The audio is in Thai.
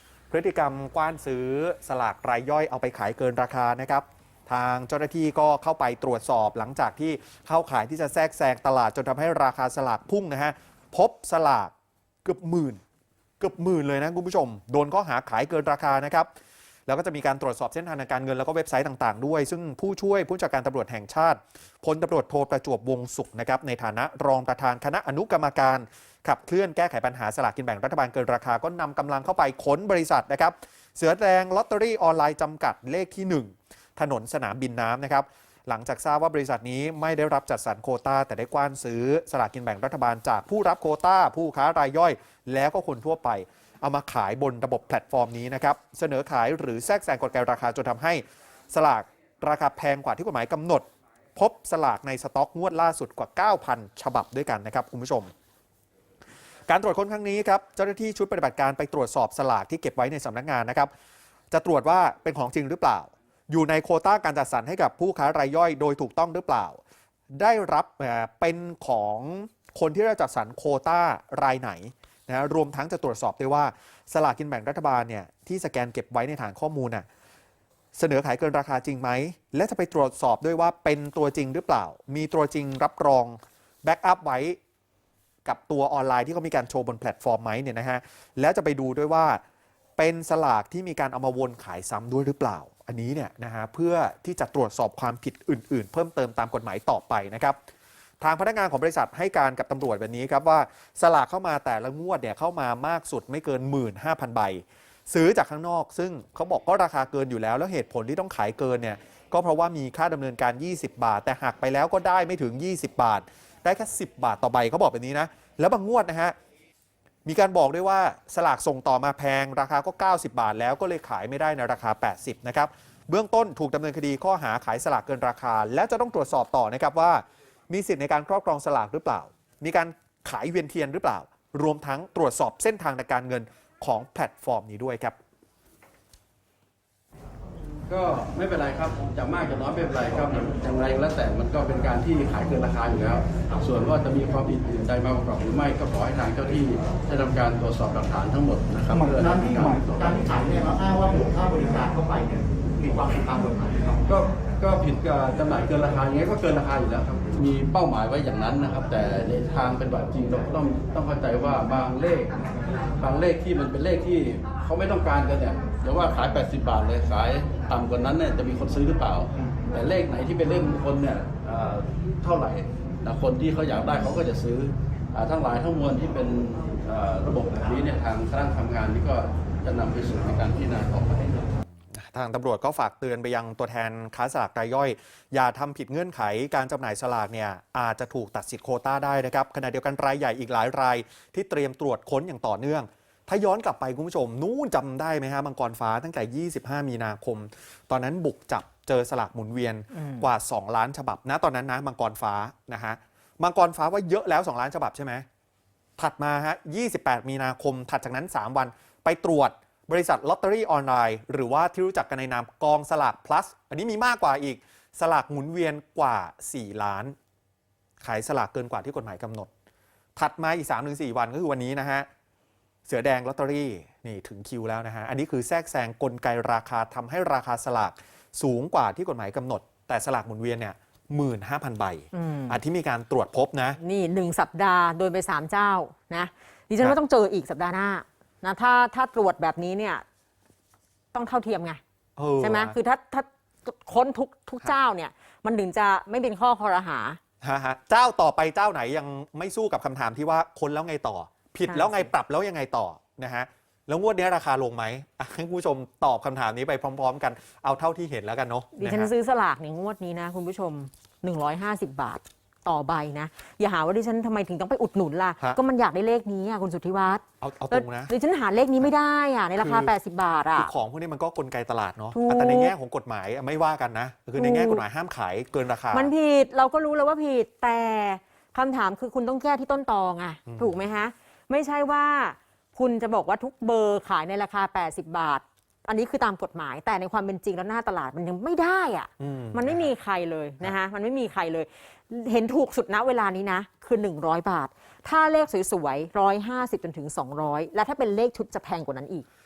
พฤติกรรมกว้านซื้อสลากรายย่อยเอาไปขายเกินราคานะครับ ทางเจ้าหน้าที่ก็เข้าไปตรวจสอบหลังจากที่เข้าขายที่จะแทรกแซงตลาดจนทำให้ราคาสลากพุ่งนะฮะพบสลากเกือบหมื่น เกือบหมื่นเลยนะคุณผู้ชม โดนข้อหาขายเกินราคานะครับแล้วก็จะมีการตรวจสอบเส้นทางการเงินแล้วก็เว็บไซต์ต่างๆด้วย ซึ่งผู้ช่วยผู้จัดการตำรวจแห่งชาติพลตำรวจโทประจวบวงศุขนะครับในฐานะรองประธานคณะอนุกรรมการขับเคลื่อนแก้ไขปัญหาสลากกินแบ่งรัฐบาลเกินราคาก็นำกำลังเข้าไปค้นบริษัทนะครับ เสือแดงลอตเตอรี่ออนไลน์จำกัดเลขที่ 1 ถนนสนามบินน้ำนะครับ หลังจากทราบว่าบริษัทนี้ไม่ได้รับจัดสรรโคตาแต่ได้กว้านซื้อสลากกินแบ่งรัฐบาลจากผู้รับโคตาผู้ค้ารายย่อย แล้วก็คนทั่วไป เอามาขายบนระบบแพลตฟอร์มนี้นะครับเสนอขายหรือแทรกแซงกลไกราคาจนทำให้สลากราคาแพงกว่าที่กฎหมายกำหนด พบสลากในสต็อกงวดล่าสุดกว่า 9,000 ฉบับด้วยกันนะครับคุณผู้ชม การตรวจค้นครั้งนี้ครับเจ้าหน้าที่ชุดปฏิบัติการไปตรวจสอบสลากที่เก็บไว้ในสำนักงานนะครับจะตรวจว่าเป็นของจริงหรือเปล่า อยู่ในโคต้าการจัดสรรให้กับผู้ค้ารายย่อยโดยถูกต้องหรือเปล่า ได้รับเป็นของคนที่ได้จัดสรรโคต้ารายไหนนะฮะรวมทั้งจะตรวจสอบด้วยว่าสลากกินแบ่งรัฐบาลเนี่ยที่สแกนเก็บไว้ในฐานข้อมูลน่ะเสนอขายเกินราคาจริงไหม และจะไปตรวจสอบด้วยว่าเป็นตัวจริงหรือเปล่า มีตัวจริงรับรองแบ็กอัพไว้กับตัวออนไลน์ที่เขามีการโชว์บนแพลตฟอร์มไหมเนี่ยนะฮะ แล้วจะไปดูด้วยว่าเป็นสลากที่มีการเอามาวนขายซ้ำด้วยหรือเปล่า อันนี้เนี่ยนะฮะเพื่อที่จะตรวจสอบความผิดอื่น ๆ เพิ่มเติมตามกฎหมายต่อไปนะครับทางพนักงานของบริษัทให้การกับตำรวจแบบนี้ครับว่าสลากเข้ามาแต่ละงวดเนี่ยเข้ามามากสุดไม่เกิน 15,000 ใบ ซื้อจากข้างนอก ซึ่งเขาบอกก็ราคาเกินอยู่แล้ว แล้วเหตุผลที่ต้องขายเกินเนี่ยก็เพราะว่ามีค่าดำเนินการ 20 บาท แต่หักไปแล้วก็ได้ไม่ถึง 20 บาท ได้แค่ 10 บาทต่อใบเขาบอกแบบนี้นะ แล้วบางงวดนะฮะ มีการบอกด้วยว่าสลากส่งต่อมาแพงราคาก็ 90 บาท แล้วก็เลยขายไม่ได้ในราคา 80 นะครับ เบื้องต้นถูกดำเนินคดีข้อหาขายสลากเกินราคา และจะต้องตรวจสอบต่อนะครับว่า มีสิทธิ์ในการครอบครองสลากหรือเปล่า มีการขายเวียนเทียนหรือเปล่า รวมทั้งตรวจสอบเส้นทางในการเงินของแพลตฟอร์มนี้ด้วยครับ ก็ไม่เป็นไรครับจะมากจะน้อยไม่เป็นไรครับอย่างไรก็แล้วแต่มันก็เป็นการที่ขายเกินราคาอยู่แล้ว ส่วนว่าจะมีความผิดอื่นใดมาประกอบหรือไม่ก็ขอให้ทางเจ้าที่ได้ทำการตรวจสอบหลักฐานทั้งหมดนะครับเหมือนเพื่อนั้นที่หมายตรวจสกาอบรที่ขายเนี่ยเราอ้างว่าบวกค่าบริการเข้าไปเนี่ยมีความผิดตามกฎหมายไหมครับก็ก็ผิดกับจำหน่ายเกินราคาอย่างนี้ก็เกินราคาอยู่แล้วครับ มีเป้าหมายไว้อย่างนั้นนะครับ แต่ในทางเป็นแบบจริงเราก็ต้องต้องเข้าใจว่าบางเลข บางเลขที่มันเป็นเลขที่เขาไม่ต้องการกันเนี่ย อย่าว่าขาย 80 บาทเลยขายต่ำกว่านั้นเนี่ยจะมีคนซื้อหรือเปล่า แต่เลขไหนที่เป็นเลขมงคลเนี่ยเอ่อเท่าไหร่นะคนที่เขาอยากได้เขาก็จะซื้ออ่าทั้งหลายทั้งมวลที่เป็นเอ่อระบบแบบนี้เนี่ยทางคณะทำงานนี่ก็จะนำไปสู่ในการพิจารณาต่อไปทางตำรวจก็ฝากเตือนไปยังตัวแทนค้าสลากรายย่อย อย่าทำผิดเงื่อนไขการจำหน่ายสลากเนี่ยอาจจะถูกตัดสิทธิ์โควต้าได้นะครับขณะเดียวกันรายใหญ่อีกหลายราย ที่เตรียมตรวจค้นอย่างต่อเนื่อง ถ้าย้อนกลับไปคุณผู้ชม นู้นจำได้ไหมฮะมังกรฟ้าตั้งแต่ 25 มีนาคม ตอนนั้นบุกจับเจอสลากหมุนเวียนกว่า 2 ล้านฉบับนะตอนนั้นนะมังกรฟ้านะฮะมังกรฟ้าว่าเยอะแล้ว 2 ล้านฉบับใช่ไหมถัดมาฮะ 28 มีนาคม ถัดจากนั้น 3 วันไปตรวจบริษัทลอตเตอรี่ออนไลน์หรือว่าที่รู้จักกันในนามกองสลาก plus อันนี้มีมากกว่าอีกสลากหมุนเวียนกว่า 4 ล้าน ขายสลากเกินกว่าที่กฎหมายกำหนด ถัดมาอีก 3-4 วันก็คือวันนี้นะฮะ เสือแดงลอตเตอรี่นี่ถึงคิวแล้วนะฮะ อันนี้คือแทรกแซงกลไกราคาทำให้ราคาสลากสูงกว่าที่กฎหมายกำหนด แต่สลากหมุนเวียนเนี่ยหมื่นห้าพันใบอืมอันที่มีการตรวจพบนะ นี่หนึ่งสัปดาห์โดนไปสามเจ้านะดิฉันครับว่าต้องเจออีกสัปดาห์หน้านะถ้าถ้าตรวจแบบนี้เนี่ยต้องเท่าเทียมไงเออใช่ไหมคือถ้าถ้าค้นทุกทุกเจ้าเนี่ย มันถึงจะไม่เป็นข้อคอรหาฮะฮะเจ้าต่อไปเจ้าไหนยังไม่สู้กับคำถามที่ว่าคนแล้วไงต่อ ผิดใช่แล้วไงปรับแล้วยังไงต่อนะฮะแล้วงวดนี้ราคาลงไหมอะให้คุณผู้ชมตอบคำถามนี้ไปพร้อม ๆ กันเอาเท่าที่เห็นแล้วกันเนาะดิฉันนะฮะซื้อสลากในงวดนี้นะ คุณผู้ชม 150 บาทต่อใบนะ อย่าหาว่าดิฉันทำไมถึงต้องไปอุดหนุนล่ะฮะก็มันอยากได้เลขนี้อะคุณสุทธิวัฒน์เอาเอาตรงนะดิฉันหาเลขนี้ไม่ได้อะในราคาคือ80 บาทอะคือของพวกนี้มันก็กลไกตลาดเนาะถูกแต่ในแง่ของกฎหมายไม่ว่ากันนะคือในแง่ถูกกฎหมายห้ามขายเกินราคา มันผิดเราก็รู้แล้วว่าผิดแต่คำถามคือคุณต้องแก้ที่ต้นตอไงอืมถูกไหมฮะ ไม่ใช่ว่าคุณจะบอกว่าทุกเบอร์ขายในราคา 80 บาท อันนี้คือตามกฎหมาย แต่ในความเป็นจริงแล้วหน้าตลาดมันยังไม่ได้อะอืมันไม่มีใครเลยนะคะมันไม่มีใครเลย เห็นถูกสุดนะเวลานี้นะ คือ 100 บาท ถ้าเลขสวยๆ150จนถึง 200 และถ้าเป็นเลขชุดจะแพงกว่านั้นอีก